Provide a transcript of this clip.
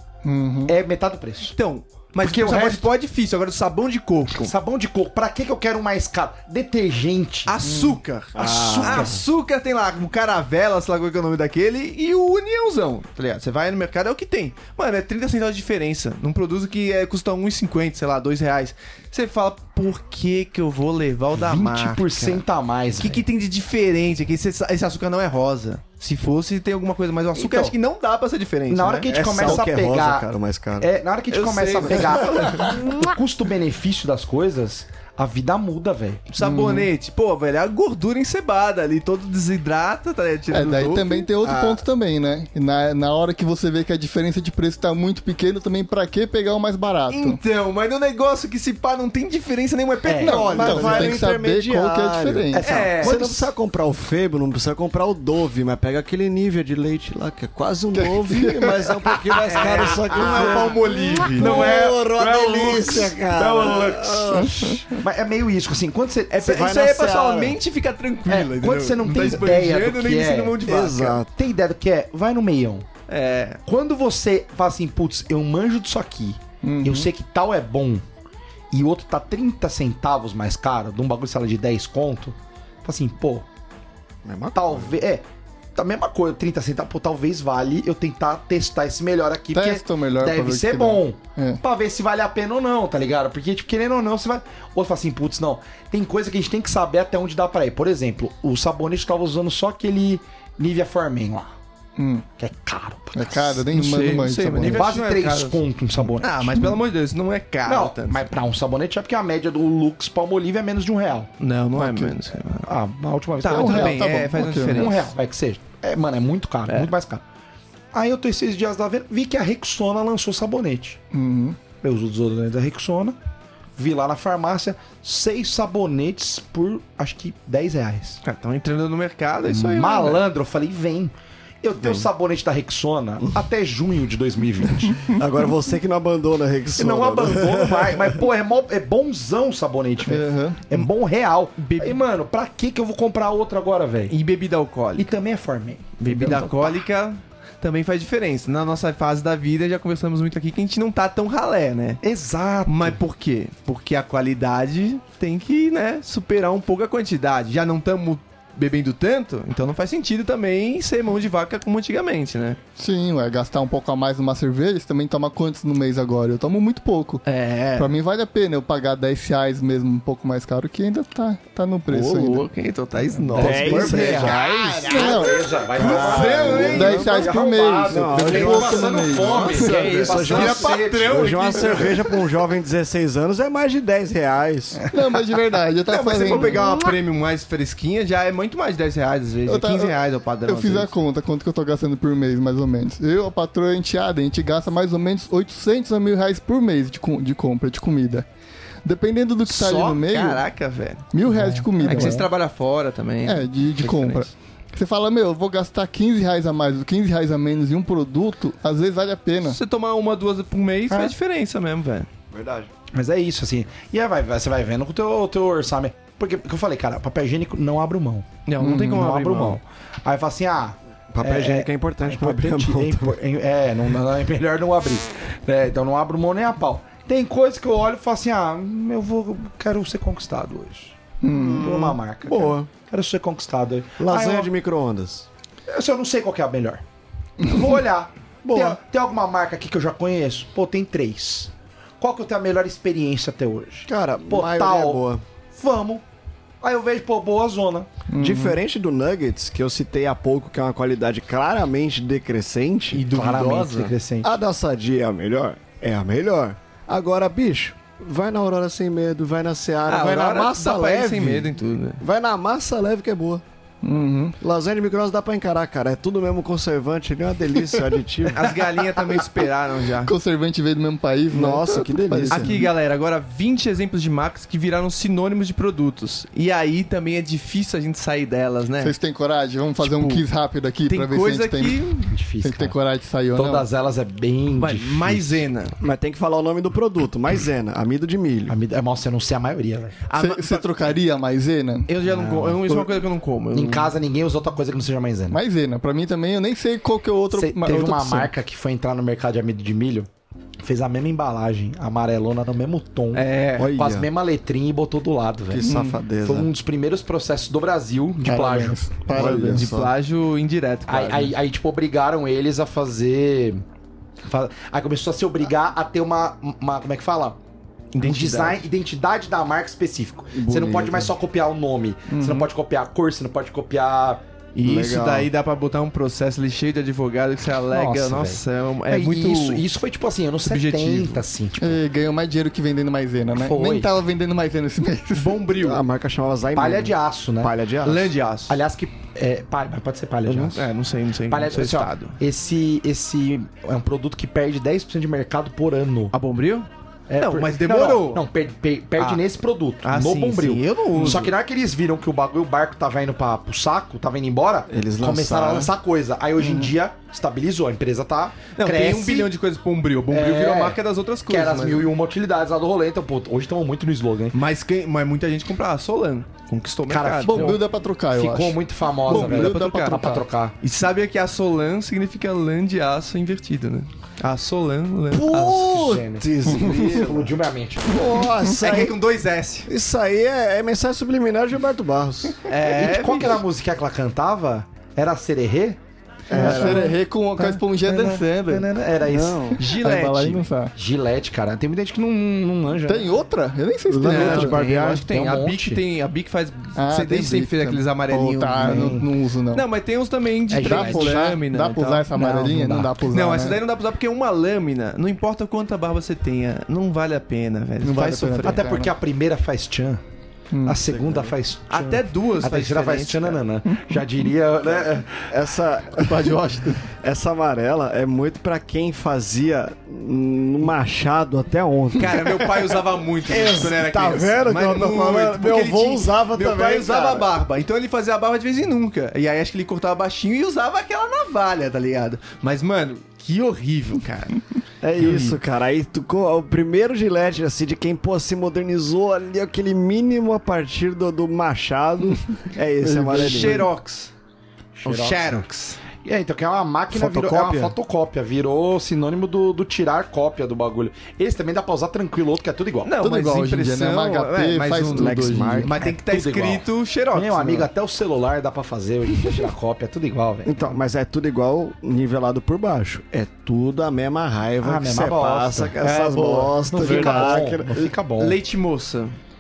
Uhum. é metade do preço. Então, mas Porque o o sabão resto- Hum. de pó é difícil. Agora o sabão de coco. Sabão de coco, pra que, que eu quero um mais caro? Detergente. Açúcar. Ah. Açúcar. Açúcar tem lá o caravela, sei lá qual que é o nome daquele, e o uniãozão, tá ligado? Você vai no mercado, é o que tem. Mano, é 30 centavos de diferença num produto que é, custa 1,50, sei lá, 2 reais. Você fala, por que que eu vou levar o da marca? 20% a mais. O que, velho. que tem de diferente? É que esse, esse açúcar não é rosa. Se fosse, tem alguma coisa, mas o açúcar Então, acho que não dá pra ser diferente. na hora né? que a gente É começa sal a que é pegar. rosa, cara, mais caro. É, na hora que a gente Eu começa sei, né? a pegar o custo-benefício das coisas, a vida muda, velho. Sabonete, pô, velho, é a gordura encebada ali, todo desidrata, tá ligado? É, Tirando daí doce. também tem Ah. outro ponto também, né? Na, na hora que você vê que a diferença de preço tá muito pequena, também pra que pegar o mais barato? Então, mas no negócio que se pá não tem diferença nenhuma, é petróleo. Então, Mas vai- você tem no que saber qual que é a intermediário. diferença. É, Você não precisa comprar o Febo, não precisa comprar o Dove, mas pega aquele nível de leite lá, que é quase um Dove, mas é um pouquinho mais caro, só que não é Palmolive. Não é, não é o delícia, cara. Mas é meio isso, assim, quando você. É, Cê- vai isso aí na é pra sua Seara. mente ficar tranquila. É, entendeu? quando você não tem tá ideia esbanjando, do nem que descendo é. mão de vaca. Exato. Tem ideia do que é? Vai no meião. É. Quando você fala assim, putz, eu manjo disso aqui, eu sei que tal é bom, e o outro tá 30 centavos mais caro, de um bagulho, sei lá, de 10 conto, fala assim, pô, talvez. É, tá a mesma coisa, 30 centavos, pô, talvez vale eu tentar testar esse melhor aqui, Testa o melhor pra ver deve o que ser que bom. dá. É. Pra ver se vale a pena ou não, tá ligado? Porque, tipo, querendo ou não, você vai. Ou fala assim, putz, não. Tem coisa que a gente tem que saber até onde dá pra ir. Por exemplo, o sabonete tava usando só aquele Nivea Formen lá. Hum. Que é caro, pra É caro, nem Não sei, mano, não mano. sei, mas tem Nivea quase não é 3 caro. conto um sabonete. Ah, mas pelo amor de Deus, isso não é caro. não, tanto. mas pra um sabonete é porque a média do Lux Palmolive é menos de um real. não, não é menos. cara. Ah, a última vez Tá, que eu tudo real, bem, tá é, bom, faz uma ok. diferença. Um real, vai que seja. É, mano, é muito caro, muito mais caro. Aí eu tô esses dias lá vendo, vi que a Rexona lançou sabonete. Uhum. Eu uso o desodorante da Rexona, vi lá na farmácia, seis sabonetes por, acho que, 10 reais. Cara, Tá, tão entrando no mercado, é isso aí. né, velho? Malandro, eu falei, vem. Eu tenho sabonete da Rexona até junho de 2020. Agora você que não abandona a Se Rexona. não né? abandono, vai. Mas, pô, é, mó- é bonzão o sabonete, velho. Uhum. Aham. É bom real. Bebe- E, mano, pra que que eu vou comprar outro agora, velho? E bebida alcoólica? E também é Então, Farman. Bebida Então, alcoólica também faz diferença. Na nossa fase da vida, já conversamos muito aqui que a gente não tá tão ralé, né? Exato. Mas por quê? Porque a qualidade tem que, né, superar um pouco a quantidade. Já não estamos bebendo tanto, então não faz sentido também ser mão de vaca como antigamente, né? Sim, ué, gastar um pouco a mais numa cerveja, você também toma quantos no mês agora? Eu tomo muito pouco. É. Pra mim vale a pena eu pagar 10 reais mesmo, um pouco mais caro, que ainda tá, tá no preço ainda. hein? Então tá esnosa. é. Não, vai não, 10 reais por mês. Não, eu eu tenho tô outro no mês. Que é isso, hoje uma cerveja- é Hoje uma cerveja pra um jovem de 16 anos é mais de 10 reais. Não, mas de verdade, eu tava Mas se fazendo. for pegar uma prêmio mais fresquinha, já é muito mais de 10 reais às vezes. Eu é tava- 15 reais é o padrão. Eu às fiz a vezes. conta, quanto que eu tô gastando por mês, mais ou menos. Eu, a patroa e a enteada, a gente gasta mais ou menos 800 a mil reais por mês de, com- de compra, de comida. Dependendo do que tá ali Só? no meio, Caraca, velho. mil reais de comida. É que vocês né? trabalham fora também. É, de, de Tem compra. diferença. Você fala, meu, eu vou gastar 15 reais a mais, 15 reais a menos em um produto, às vezes vale a pena. Se você tomar uma, duas por mês, É. faz diferença mesmo, velho. Verdade. Mas é isso, assim. E aí vai, vai- você vai vendo com o teu, o teu orçamento. Porque, porque eu falei, cara, papel higiênico não abro mão. Não, não tem como não abrir abro mão. mão. Aí fala assim, ah... Papel é- higiênico é importante pra abrir a importante, mão. é impor- É, não, não- é melhor não abrir. É, então não abro mão nem a pau. Tem coisa que eu olho e falo assim, ah, eu vou, eu quero ser conquistado hoje. Por uma marca. Hum. Boa. Quero, quero ser conquistado hoje. Lasanha Aí de eu- micro-ondas. Eu, só não sei qual que é a melhor. Vou olhar. Boa. Tem, tem alguma marca aqui que eu já conheço? Pô, tem três. Qual que eu tenho a melhor experiência até hoje? Cara, Pô, maioria tal. é boa. Vamos. Aí eu vejo, pô, boa zona. Uhum. Diferente do Nuggets, que eu citei há pouco, que é uma qualidade claramente decrescente, Claramente Ah, decrescente. a da Sadia é a melhor? É a melhor. Agora, bicho, vai na Aurora sem medo, vai na Ah, Seara, vai na massa leve. sem medo em tudo. né? Vai na massa leve que é boa. Lasanha de micro-ondas dá pra encarar, cara. É tudo mesmo conservante, ele é uma delícia, aditivo. As galinhas também superaram já. Conservante veio do mesmo país, né? Nossa, que delícia. Aqui, galera, agora 20 exemplos de marcas que viraram sinônimos de produtos. E aí também é difícil a gente sair delas, né? Vocês têm coragem? Vamos fazer um Tipo, quiz rápido aqui Tem pra ver se coisa a gente tem. que. Difícil. Tem que ter cara. coragem de sair ou não. Todas elas é bem Vai, difícil. maisena. Mas tem que falar o nome do produto. Maisena, amido de milho. A mi- é, Nossa, eu não sei a maioria, velho. A ma- Você trocaria a maisena? Eu já não, como. eu- Isso é uma coisa que eu não como. Eu Hum. Em não- casa ninguém usa outra coisa que não seja maisena. Maisena, pra mim também, eu nem sei qual que é o outro. Cê- ma- teve outra uma opção. marca que foi entrar no mercado de amido de milho, fez a mesma embalagem, amarelona no mesmo tom, É. Olha, com as mesmas letrinhas e botou do lado, que velho. safadeza. Foi um dos primeiros processos do Brasil de plágio. Parabéns. Parabéns. De plágio indireto. Aí, claro. né? aí- aí, tipo, obrigaram eles a fazer. fa- Aí começou a se obrigar a ter uma. uma- como é que fala? Um Identidade. design, identidade da marca específico. Você não pode mais só copiar o nome. Você Uhum. não pode copiar a cor, você não pode copiar. E isso Legal. daí dá pra botar um processo ali cheio de advogado que você alega. Nossa, Nossa, é, um- é E muito. Isso, isso foi tipo assim, anos subjetivo. 70, assim. Tipo, É, ganhou mais dinheiro que vendendo maisena, né? Foi. Nem tava vendendo maisena esse mês. Bombril. A marca chamava É Zaimin. palha de aço, né? Palha de aço. Lã de aço. Aliás, que. É, palha, mas pode ser palha de aço. É, não sei, não sei. Palha não de sei o assim, ó, estado. Esse, esse é um produto que perde 10% de mercado por ano. A Bombril? É, não, per- mas demorou. Não, não, per- per- perde Ah. nesse produto, Ah, no sim, bombril. sim, eu não uso. Só que na hora que eles viram que o, bagulho, o barco tava indo pra, pro saco, tava indo embora, Eles começaram a lançaram. lançar coisa. Aí hoje em dia, estabilizou, a empresa tá. Uhum. Não, cresce, tem um bilhão de coisas pro Bombril. Bombril É. virou marca das outras Que coisas. era as mas- mil e uma utilidades lá do rolê, então, pô, hoje estamos muito no slogan, hein? Mas, quem, mas muita gente compra a Solan. Conquistou o Cara, mercado. ficou- Bombril dá pra Ah, trocar, eu Ficou acho. muito famosa, Bombril velho. dá pra Dá pra trocar. trocar. E sabe que a Solan significa lã de aço invertido, né? A Solan, lã Putz, grilo. Explodiu minha mente. Nossa, É que é aí- com dois S. isso aí é, é mensagem subliminar de Gilberto Barros. É, e qual que era a música que ela cantava? Era Sererê? é. Era. Sererê com, com a esponjinha dançando. Era isso. A embalagem não Gillette. sabe. Gillette, cara. Tem muita gente que não, não manja. né? Tem outra? Eu nem sei se tem Lã de outra. barbear. Eu acho que tem. Tem um a monte. Bic tem. A Bic faz. Ah, você tem desde sempre Bic fez também. aqueles amarelinhos. Pô, tá, eu né? não, não uso, não. Não, mas tem uns também de É, dá pra usar, lâmina. dá e pra tal. usar essa amarelinha? Não, Não, não dá pra usar. Não, né? essa daí não dá pra usar porque é uma lâmina, não importa quanta barba você tenha, não vale a pena, velho. Não Não vale vai a pena sofrer. Até Cara, porque a primeira faz tchan, Hum. a segunda faz tchan. Até duas a faz terceira faz diferença, tchan, nananã. Já diria, né? Essa, Bud Washington. essa amarela é muito pra quem fazia no Machado até ontem. Cara, meu pai usava muito isso quando era Tá criança. vendo que Mas eu tô muito, falando? porque Meu ele avô usava meu também, pai usava cara. barba, então ele fazia a barba de vez em nunca. E aí acho que ele cortava baixinho e usava aquela navalha, tá ligado? Mas, mano, que horrível, cara. É isso, cara. Aí tu, co- o primeiro gilete, assim, de quem, pô, se modernizou ali, aquele mínimo a partir do, do Machado. É esse amarelinho. Xerox. Ou Xerox, Xerox. E aí, então que é uma máquina, virou é Fotocópia? uma fotocópia. Virou sinônimo do, do tirar cópia do bagulho. Esse também dá pra usar tranquilo, outro que é tudo igual. Não, Tudo mas igual hoje em dia, impressão... né? Uma HP é, mas faz um- tudo hoje em dia. Mas tem que estar É tudo escrito Xerox. né? Meu amigo, mano. até o celular dá pra fazer hoje em dia, tirar cópia, é tudo igual, velho. Então, mas é tudo igual nivelado por baixo. É tudo a mesma raiva Ah, que mesma você bosta. passa com É, essas boa. bostas de máquina. não fica bom. Leite moça.